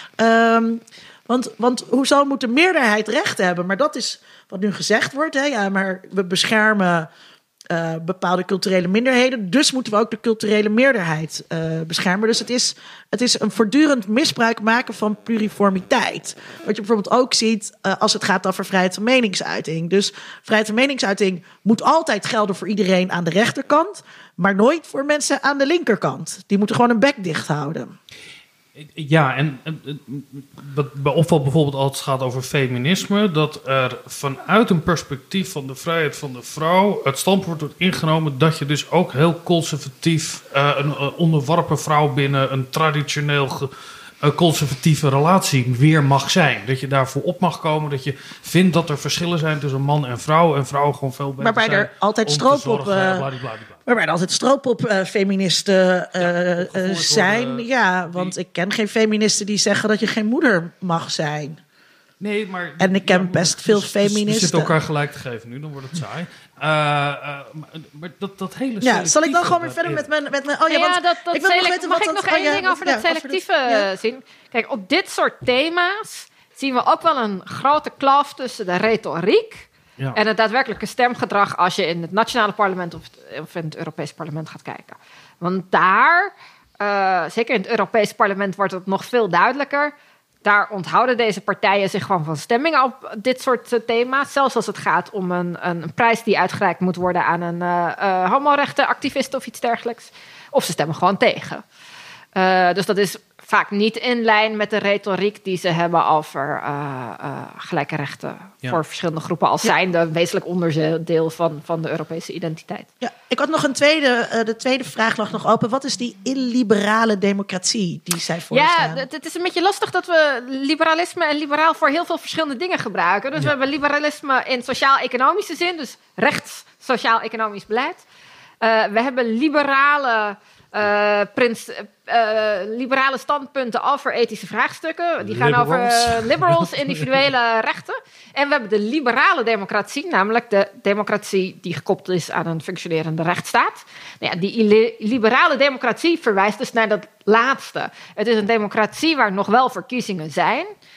Um, want, want hoezo moet de meerderheid rechten hebben? Maar dat is wat nu gezegd wordt. Hè? Ja, maar we beschermen uh, bepaalde culturele minderheden. Dus moeten we ook de culturele meerderheid uh, beschermen. Dus het is, het is een voortdurend misbruik maken van pluriformiteit. Wat je bijvoorbeeld ook ziet uh, als het gaat over vrijheid van meningsuiting. Dus vrijheid van meningsuiting moet altijd gelden voor iedereen aan de rechterkant. Maar nooit voor mensen aan de linkerkant. Die moeten gewoon een bek dicht houden. Ja, en, en wat bij opvalt bijvoorbeeld als het gaat over feminisme, dat er vanuit een perspectief van de vrijheid van de vrouw het standpunt wordt ingenomen dat je dus ook heel conservatief uh, een, een, onderworpen vrouw binnen een traditioneel ge, een conservatieve relatie weer mag zijn. Dat je daarvoor op mag komen, dat je vindt dat er verschillen zijn tussen man en vrouw en vrouwen gewoon veel beter Waarbij er altijd stroop op... Uh, waarbij er altijd stroop op uh, feministen uh, ja, zijn. Worden, ja, want die... ik ken geen feministen die zeggen dat je geen moeder mag zijn. Nee, maar... En ik ken ja, best veel dus, feministen. We zitten elkaar gelijk te geven nu, dan wordt het saai. Uh, uh, maar dat, dat hele Ja, zal ik dan gewoon weer verder met mijn... Met mijn oh ja, ja want dat, dat ik wil nog weten mag wat ik dat... nog oh, één ja, ding over ja, dat selectieve ja. zien? Kijk, op dit soort thema's zien we ook wel een grote kloof tussen de retoriek En het daadwerkelijke stemgedrag als je in het nationale parlement of, of in het Europees parlement gaat kijken. Want daar, eh, zeker in het Europees parlement, wordt het nog veel duidelijker. Daar onthouden deze partijen zich gewoon van stemming op dit soort eh, thema's. Zelfs als het gaat om een, een, een prijs die uitgereikt moet worden aan een uh, uh, homorechtenactivist of iets dergelijks. Of ze stemmen gewoon tegen. Eh, dus dat is vaak niet in lijn met de retoriek die ze hebben over eh, eh, gelijke rechten Ja. voor verschillende groepen, als zijnde een wezenlijk onderdeel van, van de Europese identiteit. Ja, ik had nog een tweede, eh, de tweede vraag lag nog open. Wat is die illiberale democratie die zij Ja, voorstaan? het, het is een beetje lastig dat we liberalisme en liberaal voor heel veel verschillende dingen gebruiken. Dus we hebben liberalisme in sociaal-economische zin, dus rechts sociaal-economisch beleid. Eh, we hebben liberale, eh, prins, eh, liberale standpunten over ethische vraagstukken. Die gaan Liberals. over eh, liberals, individuele rechten. En we hebben de liberale democratie, namelijk de democratie die gekoppeld is aan een functionerende rechtsstaat. Nou ja, die liberale democratie verwijst dus naar dat laatste. Het is een democratie waar nog wel verkiezingen zijn,